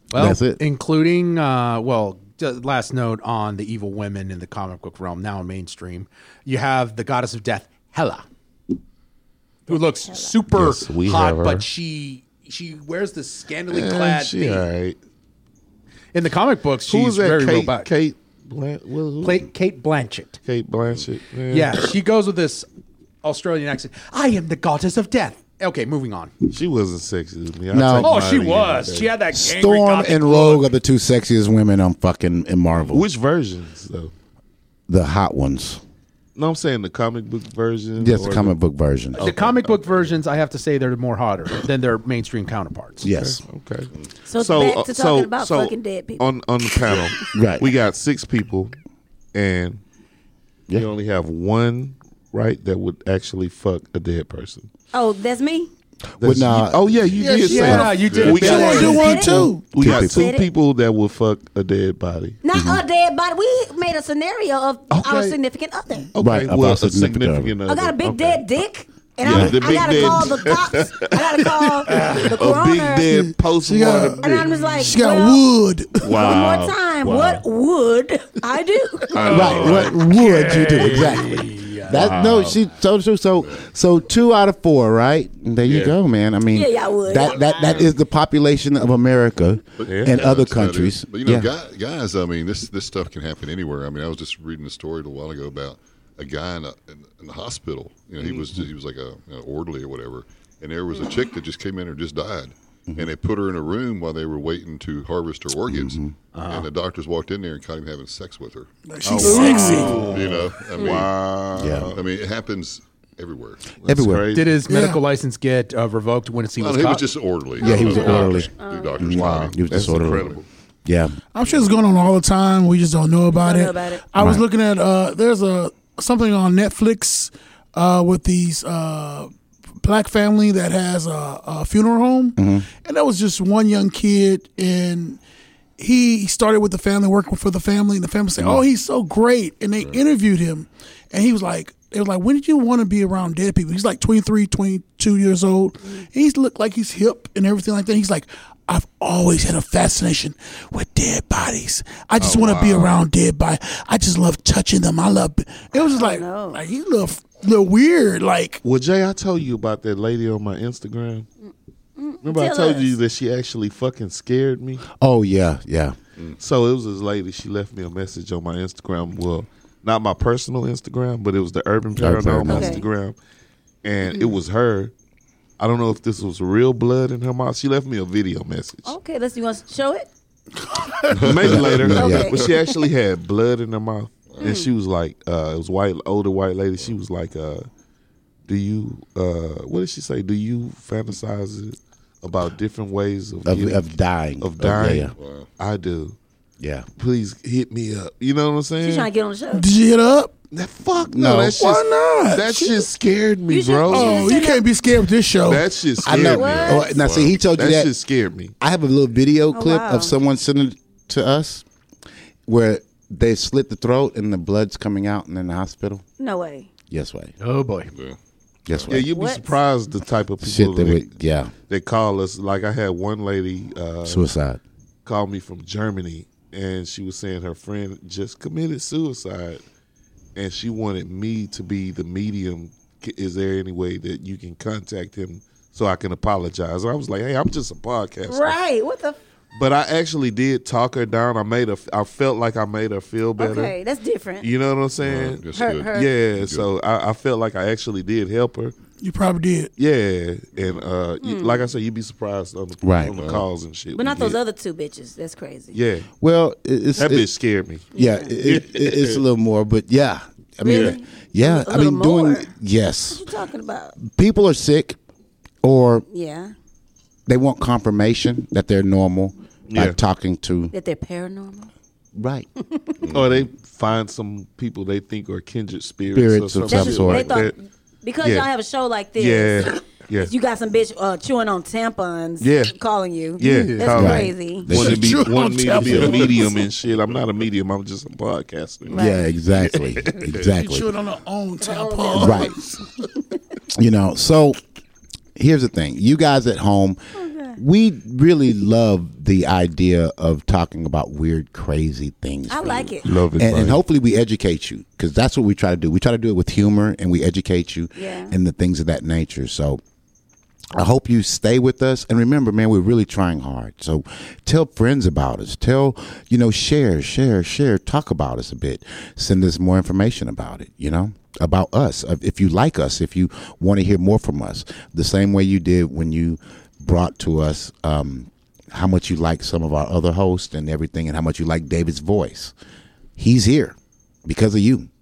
Well, That's it. Including, uh, well, d- last note on the evil women in the comic book realm, now in mainstream. You have the goddess of death, Hela, who looks super Yes, we hot, have her. but she she wears this scantily Yeah, clad she thing. all right. In the comic books, she's Who was that? very Kate, robust. Kate, Kate, Blan- what- who- Kate Blanchett. Kate Blanchett. man. Yeah, she goes with this Australian accent. I am the goddess of death. Okay, moving on. she wasn't sexy to me. I'll No. take Oh, Oh, mine she again was. today. She had that Storm and Rogue are the two sexiest women on fucking in Marvel. Which versions though? the hot ones. No, I'm saying the comic book version. Yes, the or comic book version. The comic book versions, I have to say, they're more hotter than their mainstream counterparts. Yes. Okay. So, back to uh, talking about fucking dead people. On on the panel, Right. We got six people, and Yeah. you only have one right that would actually fuck a dead person. oh, that's me. Well, nah. you- oh yeah, you Yeah, did say she- yeah, that. you did. We She wanna got do two one, people- too. We Two got people. two people that will fuck a dead body. Not a dead body. We made a scenario of our Okay. significant other. Okay, Right, about well, a significant other. significant other. I got a big Okay. dead dick. And Yeah, I'm, the I big gotta dead- call the cops. I gotta call the A coroner. big dead got- postmortem. and I'm just like, She got well, wood. one more time. What would I do? Uh, right. Oh, What would you do exactly? That no, she so so so so two out of four, right? There you Yeah. go, man. I mean, Yeah, yeah, I would. that that that is the population of America and Yeah, other that's how it is. countries. But you know, Yeah. guy- guys, I mean, this this stuff can happen anywhere. I mean, I was just reading a story a little while ago about a guy in, a, in, in the hospital. You know, he was Mm-hmm. he was like a an orderly or whatever, and there was a chick that just came in and just died. Mm-hmm. And they put her in a room while they were waiting to harvest her organs, Mm-hmm. Uh-huh. and the doctors walked in there and caught him having sex with her. She's sexy. You know, I mean, wow. Oh. Yeah. I mean, it happens everywhere. everywhere. Did his medical license get uh, revoked when he Well, was he caught? was just orderly. Yeah, he was Mm-hmm. The doctors- The doctors wow, He was disorderly. incredible. Yeah, I'm sure it's going on all the time. We just don't know about, Don't it. know about it. I was looking at uh, there's a something on Netflix uh, with these uh, black family that has a, a funeral home, and that was just one young kid, and he started with the family working for the family, and the family said, "Oh, he's so great," and they interviewed him, and he was like. They was like, when did you want to be around dead people? He's like 23, 22 years old. Mm. And he's looked like he's hip and everything like that. He's like, I've always had a fascination with dead bodies. I just want to be around dead bodies. I just love touching them. I love. It was just like, like he little, little weird. Like, Well, Jay, I told you about that lady on my Instagram. Remember, I Mm, Tell told us. you that she actually fucking scared me. Oh yeah, yeah. So it was this lady. She left me a message on my Instagram. Well, not my personal Instagram, but it was the Urban Paranormal Urban Paranormal. Okay. Mm-hmm. Instagram, and it was her. I don't know if this was real blood in her mouth. She left me a video message. Okay, let's. You want to show it? Maybe later. Okay. Mm. But she actually had blood in her mouth. And she was like, uh, it was white, older white lady. She was like, uh, do you, uh, what did she say? Do you fantasize about different ways of, Of, getting- of dying, Oh, of dying? yeah, I do. yeah. Please hit me up. You know what I'm saying? She's trying to get on the show. did you hit her up? That- fuck no. No. That shit, Why not? That shit scared me, you should- bro. you should Oh, send you can't be scared of this show. That shit Oh. I scared know. me. What? Oh, now, see, he told you That that. shit scared me. I have a little video clip Oh, wow. of someone sending it to us where they slit the throat and the blood's coming out and in the hospital. No way. Yes way. oh boy. Yeah. Yes Yeah, way. you'd be What? surprised the type of people Shit that, that would yeah. that call us. Like I had one lady uh, Suicide. called me from Germany and she was saying her friend just committed suicide and she wanted me to be the medium. C- Is there any way that you can contact him so I can apologize? And I was like, hey, I'm just a podcaster. Right. What the? F- But I actually did talk her down. I made her, f- I felt like I made her feel better. Okay, that's different. You know what I'm saying? That's Her- good. her- yeah, so I, I felt like I actually did help her. You probably did. Yeah, and uh, you- like I said, you'd be surprised on the, Right. on the calls and shit. Hmm. But not we those get. other two bitches. That's crazy. Yeah, Well, it- it's that it- bitch scared me. yeah, it, it, it- it's a little more, but yeah. I mean, Really? yeah. A I mean, little doing more? yes. What you talking about? People are sick, or Yeah. they want confirmation that they're normal by Yeah. talking to That they're paranormal. right. Mm. Or they find some people they think are kindred spirits, or Spirits some of That's some shit just, sort. they like thought that. because Yeah. y'all have a show like this. Yeah, yeah. You got some bitch uh, chewing on tampons. Yeah. Calling you. Yeah, That's calling me. crazy. They- Wanted to be, Sure, wanted me to I'm be a medium and shit. I'm not a medium. I'm just a podcaster. Right. Yeah, exactly, You exactly. chewing on her own tampon. right you know so here's the thing you guys at home we really love the idea of talking about weird crazy things I for like you. it. Love it, and, and buddy. hopefully we educate you because that's what we try to do we try to do it with humor and we educate you Yeah. and the things of that nature so I hope you stay with us. And remember, man, we're really trying hard. So tell friends about us. Tell, you know, share, share, share. Talk about us a bit. Send us more information about it, you know, about us. Uh, If you like us, if you want to hear more from us, the same way you did when you brought to us um, how much you like some of our other hosts and everything and how much you like David's voice. He's here because of you,